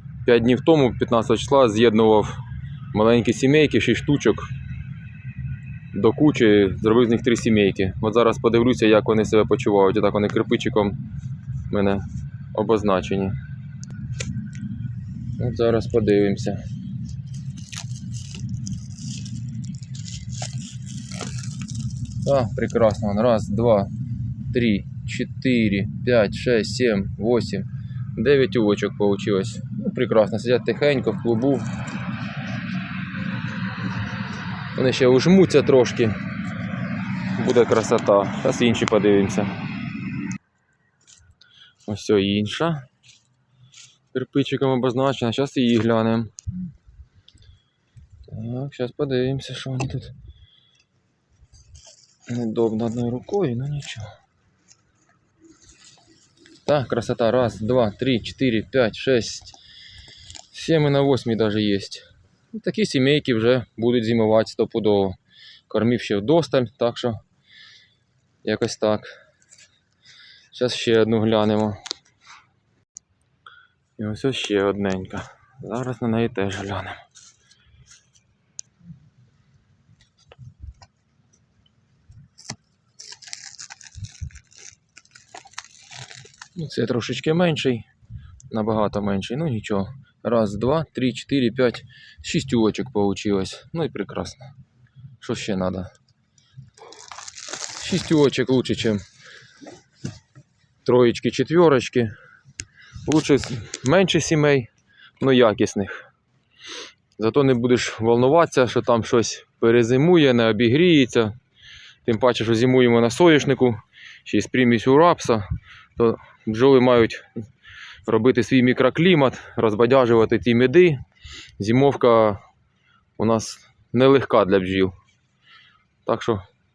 5 днів тому, 15 числа, з'єднував маленькі сімейки, 6 штучок до кучі, зробив з них 3 сімейки. От зараз подивлюся, як вони себе почувають. Отак вони кирпичиком в мене обозначені. От зараз подивимося. А, прекрасно. Раз, два, три, четыре, пять, шесть, семь, восемь. Дев'ять улочок получилось. Ну, прекрасно. Сидять тихенько в клубу. Вони ще ужмуться трошки. Буде красота. Зараз інші подивимося. Ось о, інша. Кирпичиком обозначена. Зараз її глянемо. Так, зараз подивимося, що вони тут. Неудобно одной рукой, но ничего. Так, красота. Раз, два, три, четыре, пять, шесть, семь и на восьми даже есть. Ну, Такі сімейки вже будуть зимувати стопудово. Кормів ще вдосталь, так що якось так. Зараз ще одну глянемо. І ось ще одненька. Зараз на неї теж глянемо. Це трошечки менший, набагато менший, ну нічого. Раз, два, три, чотири, п'ять, шість улочок получилось. Ну і прекрасно. Що ще треба? Шість улочок лучше, ніж троєчки, четверочки. Лучше менше сімей, но якісних. Зато не будеш волнуватися, що там щось перезимує, не обігріється. Тим паче, що зимуємо на соняшнику, ще й з примісю рапса, то бджоли мають робити свій мікроклімат, розбадяжувати ті меди. Зимовка у нас нелегка для бджіл. Так що